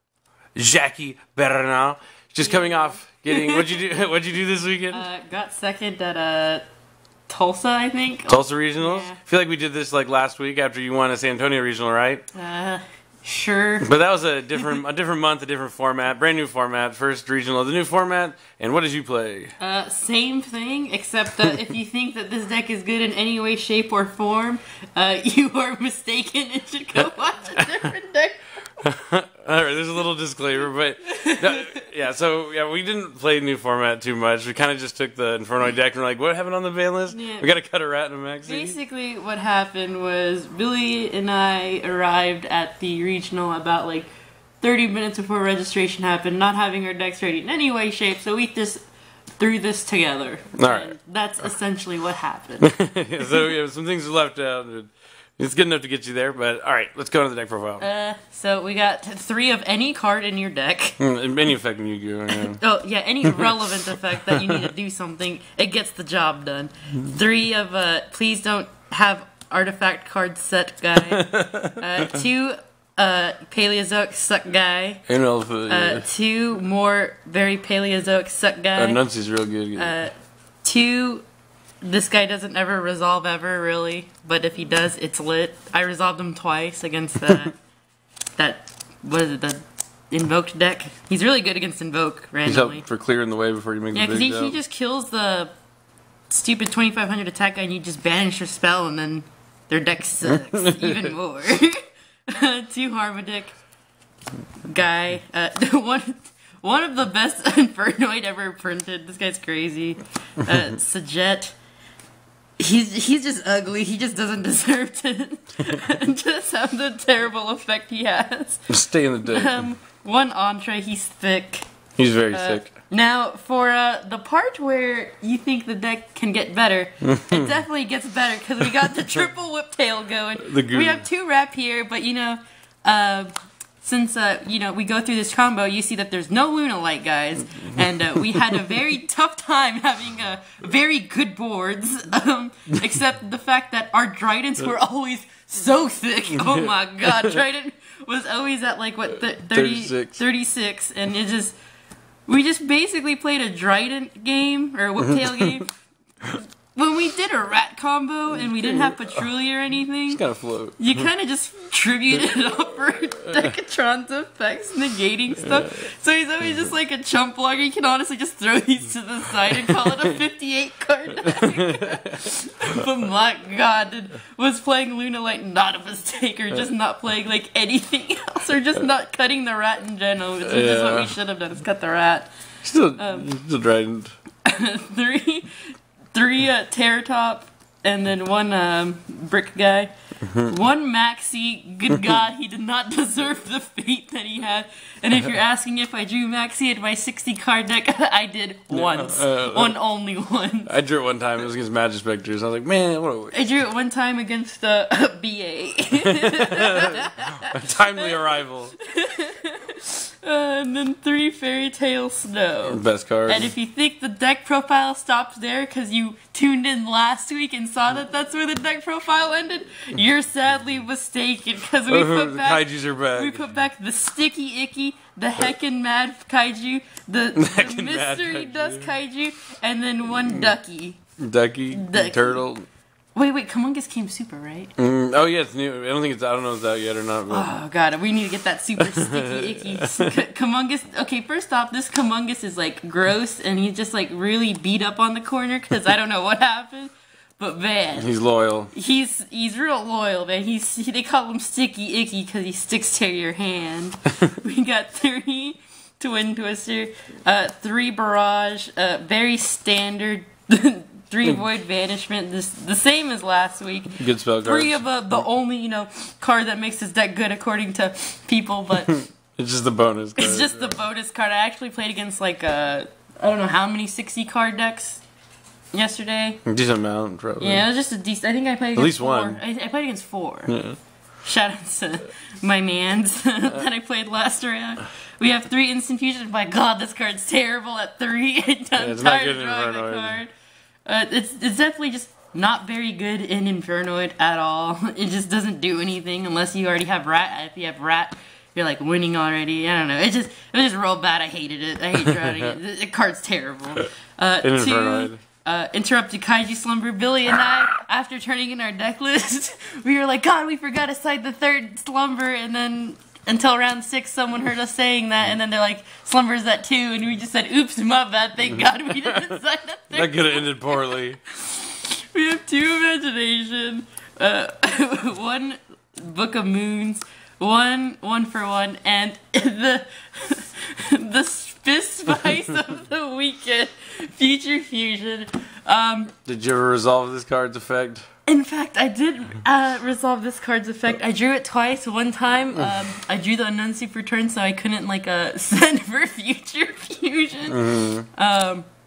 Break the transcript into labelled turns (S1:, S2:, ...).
S1: Jackie Bernal. Just coming off getting what'd you do? What'd you do this weekend?
S2: Uh, got second at uh, Tulsa, I think.
S1: Tulsa Regionals.
S2: yeah.
S1: feel like we did this like last week after you won a San Antonio Regional, right?
S2: Uh, sure.
S1: But that was a different a different month, a different format, brand new format, first regional, of the new format. And what did you play?
S2: Uh, same thing, except that if you think that this deck is good in any way, shape, or form, uh, you are mistaken and should go watch a different deck.
S1: All right, there's a little disclaimer, but no, yeah. So yeah, we didn't play new format too much. We kind of just took the Inferno deck and we're like, what happened on the ban list?
S2: Yeah.
S1: We got to cut a rat in a maxi.
S2: Basically, what happened was Billy and I arrived at the regional about like 30 minutes before registration happened, not having our decks ready in any way, shape, so we just threw this together.
S1: All right.
S2: And that's essentially what happened.
S1: so yeah, some things are left out. It's good enough to get you there, but all right, let's go to the deck profile.
S2: uh, so we got three of any card in your deck.
S1: Hmm, Any effect you go. Yeah.
S2: Oh yeah, any relevant effect that you need to do something, it gets the job done. Three of uh, please don't have artifact card set guy. Uh, two uh, Paleozoic suck guy.
S1: And also,
S2: Uh,
S1: yeah.
S2: two more very Paleozoic suck guy. uh.
S1: Nuncie's real good.
S2: Uh, two. This guy doesn't ever resolve ever really, but if he does, it's lit. I resolved him twice against the that what is it the invoked deck. He's really good against invoke
S1: He's
S2: randomly.
S1: helped for clearing the way before you make
S2: Yeah,
S1: the
S2: because he, he just kills the stupid 2500 attack guy and you just banish your spell and then their deck sucks even more. Two Harmadik guy. Uh, one, one of the best Infernoid ever printed. This guy's crazy. Uh, Sjette. He's, he's just ugly. He just doesn't deserve to just have the terrible effect he has.
S1: Stay in the deck.
S2: Um, one entree, he's thick.
S1: He's very
S2: Uh,
S1: sick.
S2: Now, for uh, the part where you think the deck can get better, it definitely gets better because we got the triple whiptail going.
S1: The
S2: we have two rep here, but you know, uh, since uh, you know we go through this combo, you see that there's no Lunalight guys, and uh, we had a very tough time having uh, very good boards, um, except the fact that our Dridents were always so thick. Oh my god, Trident was always at like what th- 30,
S1: 36.
S2: 36, and it just we just basically played a Drident game or a Whiptail game. When we did a rat combo and we didn't have Patrulea or anything,
S1: Kind of float.
S2: you kind of just tributed it up for Decatron's effects, negating stuff. So he's always just like a chump blogger. You can honestly just throw these to the side and call it a 58 card deck. but my god, did, was playing Lunalight not a mistake or just not playing like anything else or just not cutting the rat in general, which is just what we should have done is cut the rat.
S1: Still,
S2: Um,
S1: still trident.
S2: three, three uh, Terror Top, and then one um, Brick guy. one Maxi. Good God, he did not deserve the fate that he had. And if you're asking if I drew Maxi in my 60 card deck, I did once.
S1: uh,
S2: one only one.
S1: I drew it one time. It was against Magic Specters. I was like, man, what a waste.
S2: I drew it one time against uh, BA.
S1: A timely arrival.
S2: Uh, and then three Fairy Tail Snow.
S1: Best card.
S2: And if you think the deck profile stops there because you tuned in last week and saw that that's where the deck profile ended, you're sadly mistaken because we uh-huh. put
S1: the
S2: back
S1: kaiju's are back.
S2: we put back the sticky icky, the heckin' mad kaiju, the, the mystery
S1: kaiju.
S2: dust kaiju, and then one ducky.
S1: Ducky,
S2: Ducky.
S1: turtle.
S2: Wait, wait, Kumongous came super, right?
S1: Mm, oh yeah, it's new. I don't think it's. I don't know if it's out yet or not. But
S2: Oh god, we need to get that super sticky icky Kumongous. Okay, first off, this Kumongous is like gross, and he's just like really beat up on the corner because I don't know what happened. But man,
S1: he's loyal.
S2: he's he's real loyal, man. He's he, they call him Sticky Icky because he sticks to your hand. we got three Twin Twister, uh, three Barrage, uh, very standard. Three Void Vanishment, this the same as last week.
S1: Good spell cards.
S2: Three of uh, the only you know card that makes this deck good according to people, but
S1: It's just the bonus. Card.
S2: it's just the bonus card. I actually played against like uh I don't know how many sixty card decks yesterday.
S1: decent amount, probably.
S2: Yeah, it was just a decent. I think I played at
S1: least
S2: four.
S1: one.
S2: I, I played against four.
S1: Yeah.
S2: Shout out to my mans that I played last round. We have three instant fusion. My God, this card's terrible at three. I'm
S1: it's not
S2: tired
S1: good
S2: of
S1: in
S2: drawing the card. Uh, it's it's definitely just not very good in Infernoid at all. It just doesn't do anything unless you already have Rat. If you have Rat, you're like winning already. I don't know. It just it was just real bad. I hated it. I hate drowning it. The, the card's terrible. Uh,
S1: In
S2: two, uh, interrupted Kaiju Slumber. Billy and I, after turning in our deck list, we were like, God, we forgot to cite the third Slumber, and then until round six, someone heard us saying that, and then they're like, Slumber's at two, and we just said, Oops, my bad. Thank God we didn't cite that
S1: That could have ended poorly.
S2: We have two imagination, uh, one Book of Moons, one one for one, and the the fist spice of the weekend, Future Fusion. Um,
S1: Did you ever resolve this card's effect?
S2: In fact, I did uh, resolve this card's effect. I drew it twice. One time, um, I drew the unknown super turn, so I couldn't like uh, send for Future Fusion. Um,